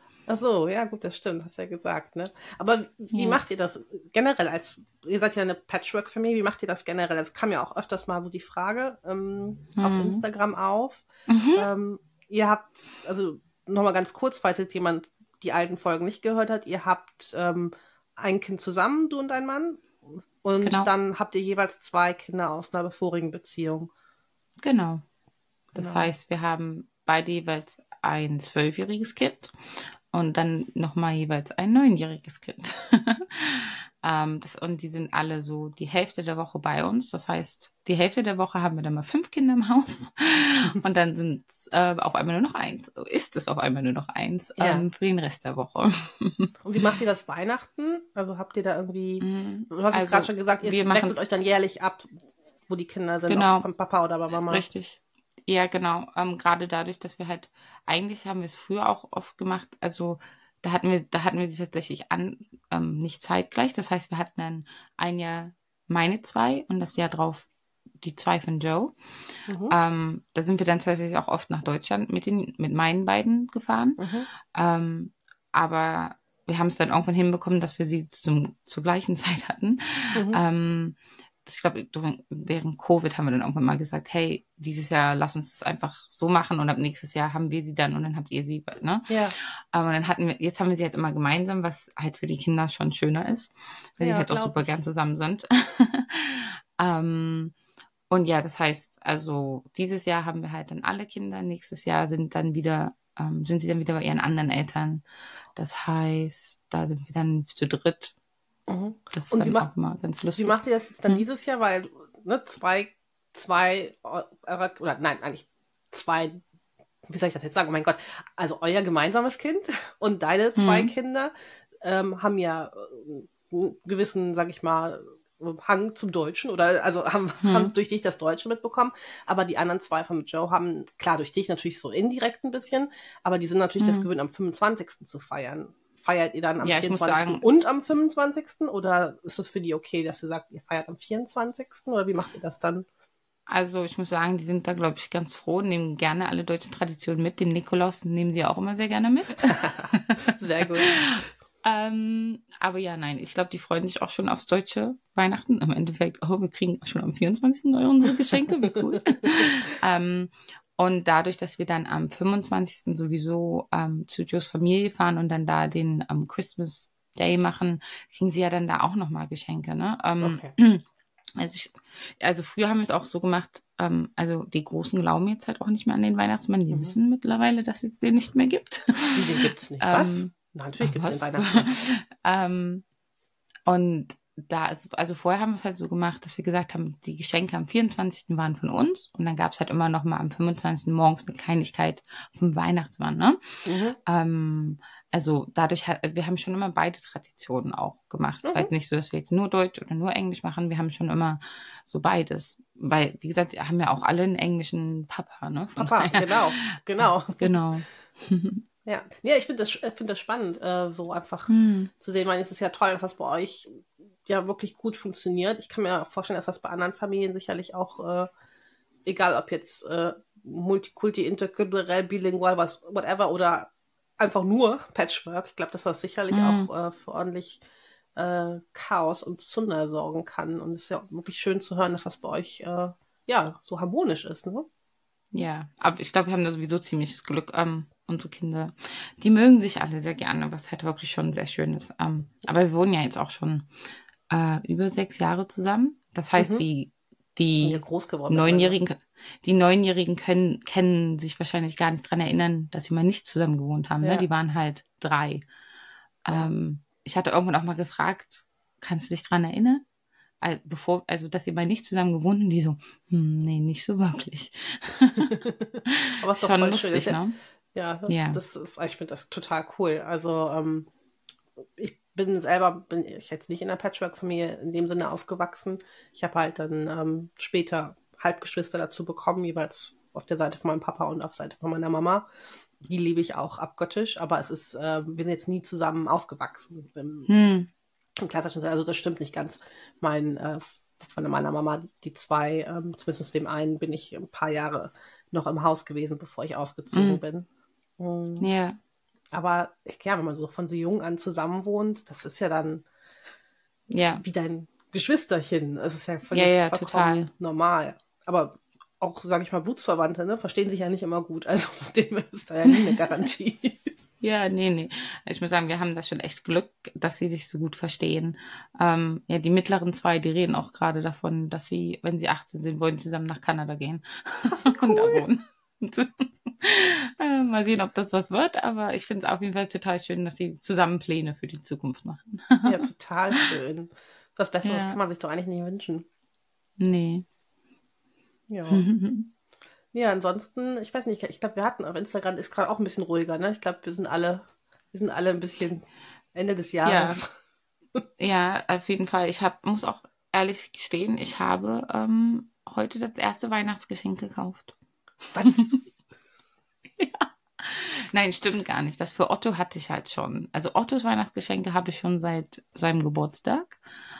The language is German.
Ach so, ja, gut, das stimmt, hast ja gesagt, ne? Aber wie Ja. macht ihr das generell als, ihr seid ja eine Patchwork-Familie, wie macht ihr das generell? Es kam ja auch öfters mal so die Frage ähm, auf Mhm. Instagram auf. Mhm. Ähm, ihr habt, also nochmal ganz kurz, falls jetzt jemand die alten Folgen nicht gehört hat, ihr habt ähm, ein Kind zusammen, du und dein Mann. Und Genau. dann habt ihr jeweils zwei Kinder aus einer vorigen Beziehung. Genau. Das Genau. heißt, wir haben beide jeweils ein zwölfjähriges Kind und dann nochmal jeweils ein neunjähriges Kind. ähm, das, und die sind alle so die Hälfte der Woche bei uns. Das heißt, die Hälfte der Woche haben wir dann mal fünf Kinder im Haus und dann sind äh, auf einmal nur noch eins. Ist es auf einmal nur noch eins Ja. ähm, für den Rest der Woche. Und wie macht ihr das Weihnachten? Also habt ihr da irgendwie, Mhm. du hast jetzt Also, gerade schon gesagt, ihr wechselt euch dann jährlich ab, wo die Kinder sind, Genau. Papa oder Mama. Richtig. Ja, genau. Ähm, gerade dadurch, dass wir halt, eigentlich haben wir es früher auch oft gemacht, also da hatten wir, da hatten wir sie tatsächlich an, ähm, nicht zeitgleich. Das heißt, wir hatten dann ein Jahr meine zwei und das Jahr drauf die zwei von Joe. Mhm. Ähm, da sind wir dann tatsächlich auch oft nach Deutschland mit den, mit meinen beiden gefahren. Mhm. Ähm, aber wir haben es dann irgendwann hinbekommen, dass wir sie zum, zur gleichen Zeit hatten. Mhm. Ähm, ich glaube, während Covid haben wir dann irgendwann mal gesagt, hey, dieses Jahr lass uns das einfach so machen und ab nächstes Jahr haben wir sie dann und dann habt ihr sie, ne? Ja, Aber dann hatten wir, jetzt haben wir sie halt immer gemeinsam, was halt für die Kinder schon schöner ist, weil Ja, die halt auch super ich. gern zusammen sind. ähm, und ja, das heißt, also dieses Jahr haben wir halt dann alle Kinder, nächstes Jahr sind dann wieder, ähm, sind sie dann wieder bei ihren anderen Eltern. Das heißt, da sind wir dann zu dritt. Mhm. Das ist Und wie dann macht- auch mal ganz lustig. Wie macht ihr das jetzt dann Hm. dieses Jahr? Weil, ne, zwei, zwei, eurer, oder nein, eigentlich zwei, wie soll ich das jetzt sagen? Oh mein Gott. Also euer gemeinsames Kind und deine zwei Hm. Kinder ähm, haben ja äh, einen gewissen, sag ich mal, Hang zum Deutschen oder also haben, Hm. haben durch dich das Deutsche mitbekommen, aber die anderen zwei von Joe haben, klar, durch dich natürlich so indirekt ein bisschen, aber die sind natürlich das Hm. gewöhnt, am 25. zu feiern. Feiert ihr dann am Ja, ich muss 24. sagen- und am 25. oder ist es für die okay, dass ihr sagt, ihr feiert am 24. oder wie macht ihr das dann? Also ich muss sagen, die sind da, glaube ich, ganz froh, nehmen gerne alle deutschen Traditionen mit. Den Nikolaus nehmen sie auch immer sehr gerne mit. Sehr gut. ähm, aber ja, nein, ich glaube, die freuen sich auch schon aufs deutsche Weihnachten. Im Endeffekt, oh, wir kriegen schon am 24. unsere Geschenke, wie cool. ähm, und dadurch, dass wir dann am 25. sowieso ähm, zu Joes Familie fahren und dann da den ähm, Christmas Day machen, kriegen sie ja dann da auch nochmal Geschenke. Ne? Ähm, Okay. Also, ich, also früher haben wir es auch so gemacht, ähm, also die Großen glauben jetzt halt auch nicht mehr an den Weihnachtsmann. Die Mhm. wissen mittlerweile, dass es den nicht mehr gibt. Den gibt's nicht. Was? Ähm, Na, natürlich gibt's den Was? Weihnachtsmann. ähm, und da ist, also vorher haben wir es halt so gemacht, dass wir gesagt haben, die Geschenke am 24. waren von uns und dann gab es halt immer noch mal am 25. morgens eine Kleinigkeit vom Weihnachtsmann, ne? Mhm. Ähm, also dadurch hat, also wir haben schon immer beide Traditionen auch gemacht. Es war Mhm. jetzt nicht so, dass wir jetzt nur Deutsch oder nur Englisch machen. Wir haben schon immer so beides. Weil, wie gesagt, wir haben ja auch alle einen englischen Papa, ne? Von Papa, daher- genau, genau. Genau. Ja, ja ich finde das, ich find das spannend, äh, so einfach Hm. zu sehen. Ich meine, es ist ja toll, das bei euch ja wirklich gut funktioniert. Ich kann mir vorstellen, dass das bei anderen Familien sicherlich auch, äh, egal ob jetzt äh, multikulti, interkulturell, bilingual, was, whatever, oder einfach nur Patchwork. Ich glaube, dass das sicherlich Mhm. auch äh, für ordentlich äh, Chaos und Zunder sorgen kann. Und es ist ja auch wirklich schön zu hören, dass das bei euch äh, ja so harmonisch ist. Ne? Ja, aber ich glaube, wir haben da sowieso ziemliches Glück. Ähm, unsere Kinder, die mögen sich alle sehr gerne, was halt wirklich schon sehr schön ist. Ähm, aber wir wohnen ja jetzt auch schon äh, über sechs Jahre zusammen. Das heißt, Mhm. die, die. Neunjährigen, die Neunjährigen können, kennen sich wahrscheinlich gar nicht dran erinnern, dass sie mal nicht zusammen gewohnt haben. Ja. Ne? Die waren halt drei. Ja. Ähm, ich hatte irgendwann auch mal gefragt, kannst du dich dran erinnern? bevor, also dass ihr mal nicht zusammen gewohnt und die so, hm, nee, nicht so wirklich. Aber es ist doch Schon lustig, schön. Ne? Ja, Ja. das ist, ich finde das total cool. Also ähm, ich bin selber, bin ich jetzt nicht in einer Patchwork-Familie in dem Sinne aufgewachsen. Ich habe halt dann ähm, später Halbgeschwister dazu bekommen, jeweils auf der Seite von meinem Papa und auf der Seite von meiner Mama. Die liebe ich auch abgöttisch, aber es ist, äh, wir sind jetzt nie zusammen aufgewachsen im, Hm, im klassischen Sinne. Also das stimmt nicht ganz. Mein, äh, von meiner Mama, die zwei, ähm, zumindest dem einen, bin ich ein paar Jahre noch im Haus gewesen, bevor ich ausgezogen Mhm. bin. Ja, Aber ich- ja, wenn man so von so jung an zusammen wohnt, das ist ja dann ja, wie dein Geschwisterchen. Es ist ja völlig Ja, ja, total. normal. Aber auch, sage ich mal, Blutsverwandte, ne, verstehen sich ja nicht immer gut. Also von dem ist da ja nie eine Garantie. ja, nee, nee. Ich muss sagen, wir haben da schon echt Glück, dass sie sich so gut verstehen. Ähm, ja, die mittleren zwei, die reden auch gerade davon, dass sie, wenn sie 18 sind, wollen zusammen nach Kanada gehen und da wohnen. äh, mal sehen, ob das was wird, aber ich finde es auf jeden Fall total schön, dass sie zusammen Pläne für die Zukunft machen. ja, total schön. Was Besseres Ja. kann man sich doch eigentlich nicht wünschen. Nee. Ja. Ja, ansonsten, ich weiß nicht, ich glaube, wir hatten auf Instagram ist gerade auch ein bisschen ruhiger, ne? Ich glaube, wir sind alle, wir sind alle ein bisschen Ende des Jahres. Ja, auf jeden Fall. Ich hab, muss auch ehrlich gestehen, ich habe ähm, heute das erste Weihnachtsgeschenk gekauft. Was? Nein, stimmt gar nicht. Das für Otto hatte ich halt schon. Also Ottos Weihnachtsgeschenke habe ich schon seit seinem Geburtstag.